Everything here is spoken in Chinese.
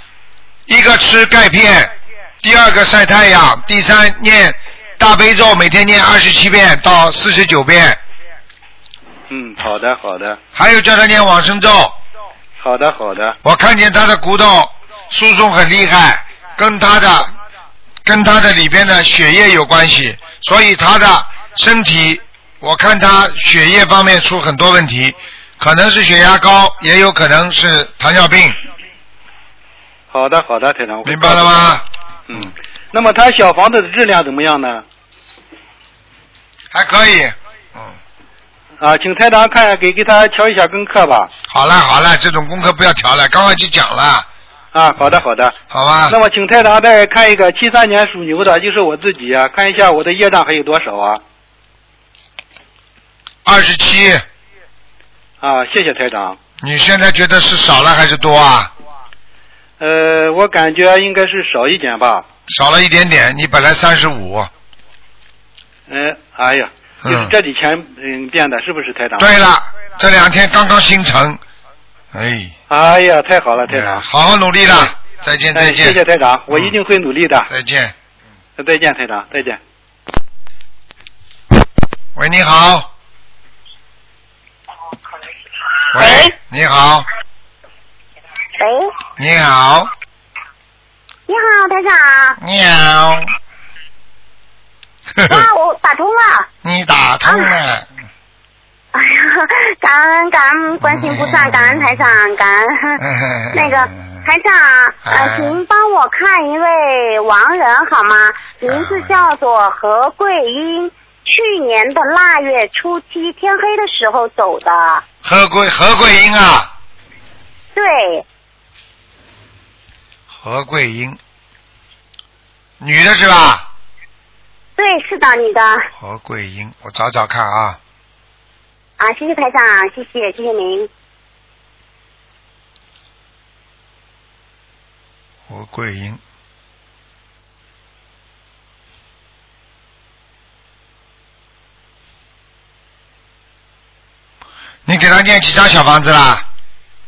一个吃钙片，第二个晒太阳，第三念大悲咒，每天念二十七遍到四十九遍，嗯，好的，好的，还有叫他念往生咒。好的，好的，我看见他的骨头疏松很厉害，跟他的跟他的里边的血液有关系，所以他的身体，我看他血液方面出很多问题，可能是血压高，也有可能是糖尿病，好的，好的，台长。我会明白了吗？嗯，那么他小房子的质量怎么样呢？还可以，嗯，啊，请台长看给给他调一下功课吧。好了好了，这种功课不要调了，刚刚就讲了，啊，好的好的。好吧那？么请台长再看一个七三年属牛的，就是我自己啊，看一下我的业障还有多少啊？二十七，啊，谢谢台长。你现在觉得是少了还是多啊？呃，我感觉应该是少一点吧。少了一点点，你本来三十五。嗯，哎呀，嗯就是这几天嗯变的，是不是台长？对。了，这两天刚刚形成，哎，哎呀，太好了，台长。好好努力啦，再见再哎，见，谢谢台长，我嗯一定会努力的。嗯再见。再见，台长，再见。喂，你好。喂，你好，喂，你好，，你好，台长你好。呵呵哇，我打通了。 你打通了，哎呀，感恩感恩观世音菩萨，感恩台长，感恩那个台长，哎呃，您帮我看一位亡人好吗？名字叫做何桂英，去年的腊月初七天黑的时候走的。何桂何桂英啊，对，何桂英，女的是吧？对，是的，你的何桂英，我找找看啊，啊，谢谢台长，谢谢谢谢您。何桂英。你给他念几张小房子啦？